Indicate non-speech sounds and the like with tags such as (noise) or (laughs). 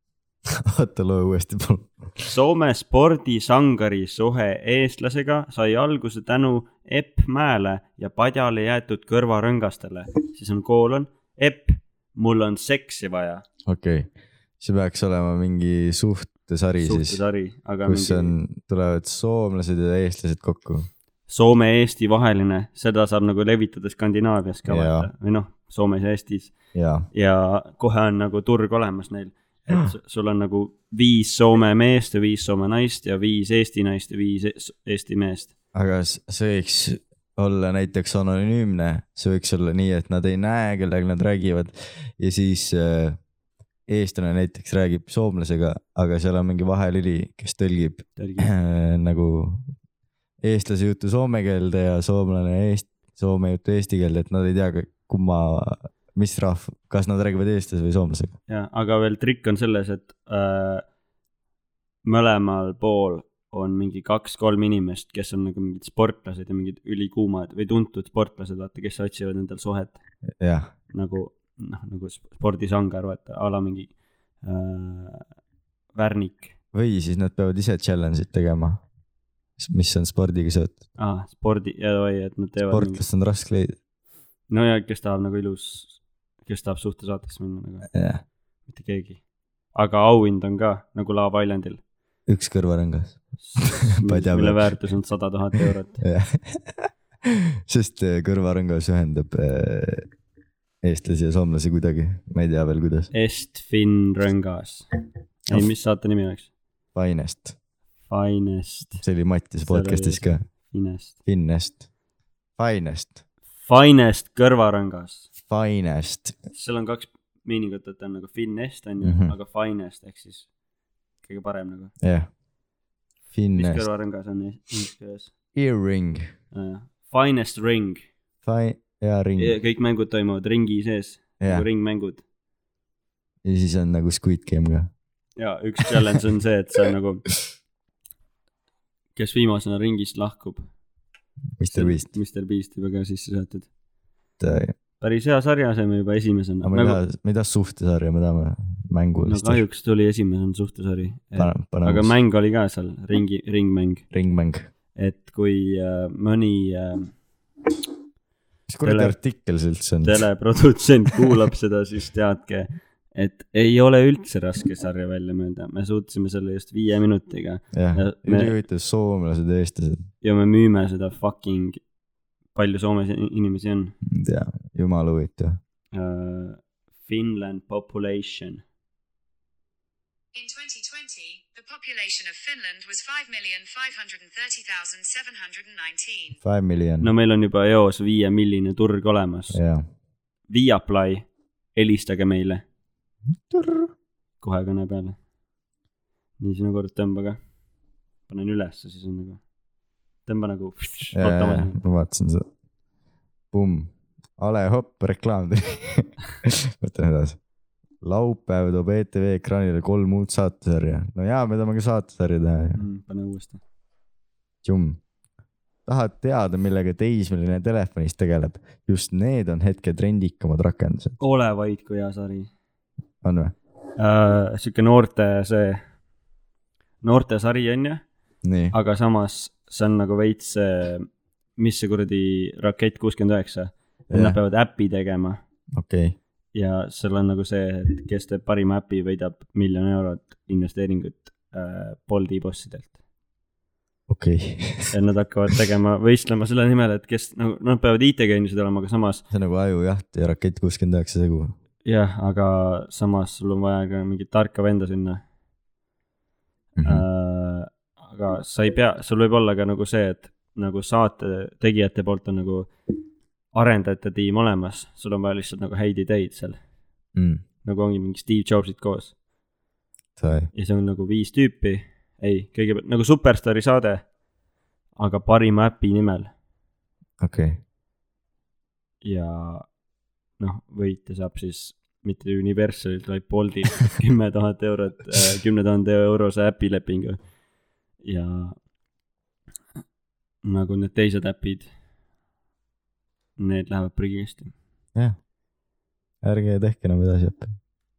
oota , loe uuesti palun . Soome spordisangari suhe eestlasega sai alguse tänu Epp Mäele ja Padjale jäetud kõrvarõngastele . siis on koolon Epp , mul on seksi vaja . okei okay. , see peaks olema mingi suhtesari siis , suhtesari , aga kus mingi on , tulevad soomlased ja eestlased kokku . Soome-Eesti vaheline , seda saab nagu levitada Skandinaavias ka Jaa. vaata või noh , Soomes ja Eestis . jaa , ja kohe on nagu turg olemas neil . et s- sul on nagu viis Soome meest ja viis Soome naist ja viis Eesti naist ja viis es- Eesti meest . aga s- see võiks olla näiteks anonüümne , see võiks olla nii , et nad ei näe , kellega nad räägivad ja siis äh, eestlane näiteks räägib soomlasega , aga seal on mingi vahelüli , kes tõlgib äh, nagu eestlase juttu soome keelde ja soomlane eest- , soome juttu eesti keelde , et nad ei tea , kumma , mis rahv- , kas nad räägivad eestlase või soomlasega . ja , aga veel trikk on selles , et äh, mõlemal pool on mingi kaks-kolm inimest , kes on nagu mingid sportlased ja mingid ülikuumad või tuntud sportlased , vaata , kes otsivad endal suhet jah , nagu noh , nagu sp- spordisangar , vaata , a la mingi äh, värnik või siis nad peavad ise challenge'id tegema , mis on spordiga seotud . ah, , spordi , või et nad teevad mingi- sportlast on raske leida , no ja kes tahab nagu ilus , kes tahab suhtesaateks minna nagu , jah , mitte keegi . aga auhind on ka nagu Laava Islandil , üks (laughs) kõrvarõngas , tea, mille peab. väärtus on sada tuhat eurot . jah . sest äh, kõrvarõngas ühendab äh, eestlasi ja soomlasi kuidagi , ma ei tea veel , kuidas . Estfin Rõngas . ei , mis saate nimi oleks ? Finest , Finest , see oli Mattis Seal oli podcast'is ka , Finest , Finest , Finest , Finest kõrvarõngas . Finest , seal on kaks miiningut , et on nagu Finest on ju mm , Mhm. -hmm. aga Finest ehk siis kõige parem nagu . jah . mis Finest , kõrvarõngas on inglise keeles ? earring , Finest Äh, ring , fine , jaa , ring ja kõik mängud toimuvad ringi sees , nagu ringmängud . ja siis on nagu Squid Game ka . ja üks challenge on see , et sa nagu , (laughs) kes viimasena ringist lahkub . Mr Beast , Mr Beast juba ka sisse seatud . et päris hea sarja saime juba esimesena aga . me ei Nagu, taha , me ei taha suhtesarja , me tahame mängu no lihtsalt . kahjuks tuli esimesena suhtesari . paneme , paneme aga uus mäng oli ka seal , ringi , ringmäng , ringmäng . et kui äh, mõni äh, mis kuradi Tele- artikkel see üldse on ? teleprodutsent kuulab seda , siis teadke , et ei ole üldse raske sarja välja mõelda , me suutsime selle just viie minutiga jah , me- ülihuvitav , soomlased ja eestlased , ja me müüme seda fucking , palju Soomes in- inimesi on ei tea , jumala huvitav . uh, Finland population . In 2020, the population of Finland was 5,530,719. Five million no no, , meil on juba eos viie milline turg olemas . jaa . Viaplay , helistage meile kohe kõne peale . nii , sinu kord tõmba ka . panen ülesse , siis on nagu , tõmba nagu . jaa , ma vaatasin seda . Pumm , A Le Hopp reklaam tuli . (laughs) võtame edasi . laupäev toob ETV ekraanile kolm uut Mm, saatesarja . no jaa , me tahame ka saatesarja teha ju . pane uuesti . Tšum . tahad teada , millega teismeline telefonis tegeleb , just need on hetke trendikamad rakendused , ole vaid , kui hea sari on või ? uh, . sihuke noorte see , noortesari on ju , nii , aga samas see on nagu veits see , mis see kuradi Rakett kuuskümmend üheksa , et nad jah , peavad äpi tegema okei , ja seal on nagu see , et kes teeb parima äpi , võidab miljon eurot investeeringut uh, Bolti bossidelt . okei , (laughs) ja nad hakkavad tegema , võistlema selle nimel , et kes nagu nad peavad IT-geenised olema , aga samas see on nagu ajujaht ja rakett kuuskümmend üheksa segu . jah , aga samas sul on vaja ka mingit tarka venda sinna mm . -hmm. Äh, aga sa ei pea , sul võib olla ka nagu see , et nagu saate tegijate poolt on nagu arendajate tiim olemas , sul on vaja lihtsalt nagu häid ideid seal , Mm, nagu ongi mingi Steve Jobsid koos sai , ja see on nagu viis tüüpi , ei , kõigepealt nagu Superstaari saade , aga parima äpi nimel okei , ja noh , võitja saab siis mitte Universalilt , vaid Boltilt (laughs) kümme tuhat eurot , kümne tuhande eurose äpilepingu . ja nagu need teised äpid , need lähevad prügikasti jah . ärge tehke enam edasi , ja